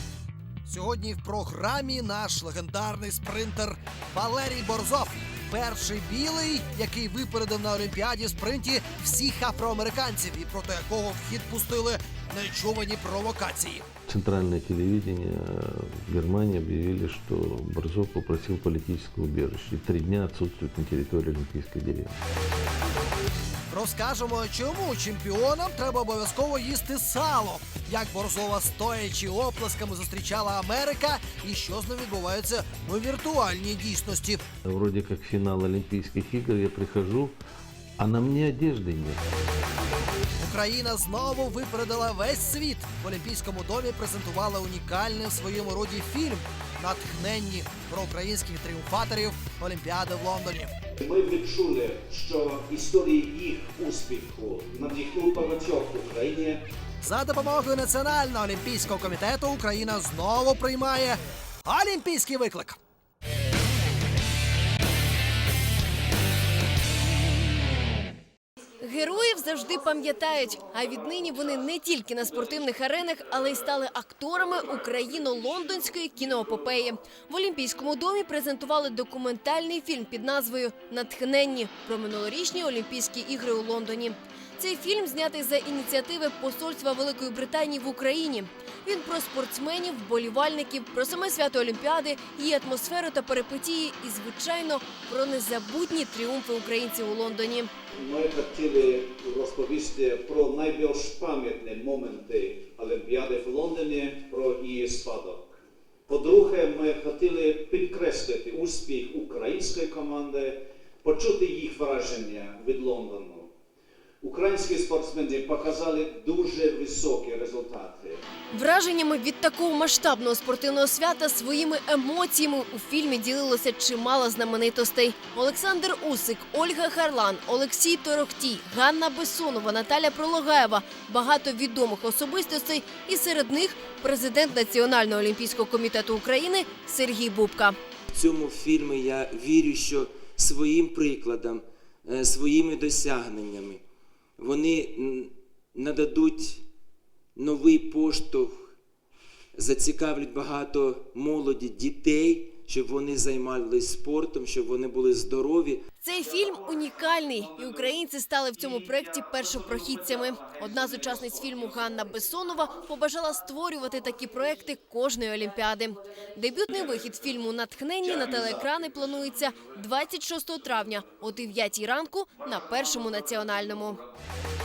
Сьогодні в програмі наш легендарний спринтер Валерій Борзов. Перший білий, який випередив на Олімпіаді спринті всіх афроамериканців, і проти якого в хід пустили нечувані провокації. Центральное телевидение э, в Германии объявили, что Борзов попросил политическое убежище и три дня отсутствует на территории Олимпийской деревни. Розкажемо, чому чемпіонам треба обов'язково їсти сало, як Борзова стоячи оплесками зустрічала Америка, і що з ним відбувається у віртуальній дійсності. Вроде как финал Олимпийских игр, я прихожу, а на мне одежды нет. Україна знову випередила весь світ. В Олімпійському домі презентувала унікальний в своєму роді фільм натхненні про українських тріумфаторів Олімпіади в Лондоні. Ми відчули, що історії їх успіху надихнуть багатьох в Україні. За допомогою Національного олімпійського комітету Україна знову приймає олімпійський виклик. Героїв завжди пам'ятають, а віднині вони не тільки на спортивних аренах, але й стали акторами україно-лондонської кіноепопеї. В Олімпійському домі презентували документальний фільм під назвою Натхненні про минулорічні Олімпійські ігри у Лондоні. Цей фільм знятий за ініціативи Посольства Великої Британії в Україні. Він про спортсменів, вболівальників, про саме свято Олімпіади, її атмосферу та перипетії і, звичайно, про незабутні тріумфи українців у Лондоні. Ми хотіли розповісти про найбільш пам'ятні моменти Олімпіади в Лондоні, про її спадок. По-друге, ми хотіли підкреслити успіх української команди, почути їх враження від Лондону. Українські спортсмени показали дуже високі результати. Враженнями від такого масштабного спортивного свята своїми емоціями у фільмі ділилося чимало знаменитостей. Олександр Усик, Ольга Харлан, Олексій Торохтій, Ганна Бессонова, Наталя Прологаєва – багато відомих особистостей, і серед них президент Національного олімпійського комітету України Сергій Бубка. В цьому фільмі я вірю, що своїм прикладом, е, своїми досягненнями вони нададуть новий поштовх, зацікавлять багато молоді дітей, щоб вони займалися спортом, щоб вони були здорові. Цей фільм унікальний, і українці стали в цьому проєкті першопрохідцями. Одна з учасниць фільму Ганна Бессонова побажала створювати такі проекти кожної олімпіади. Дебютний вихід фільму Натхненні на телеекрани планується 26 травня о 9 ранку на першому національному.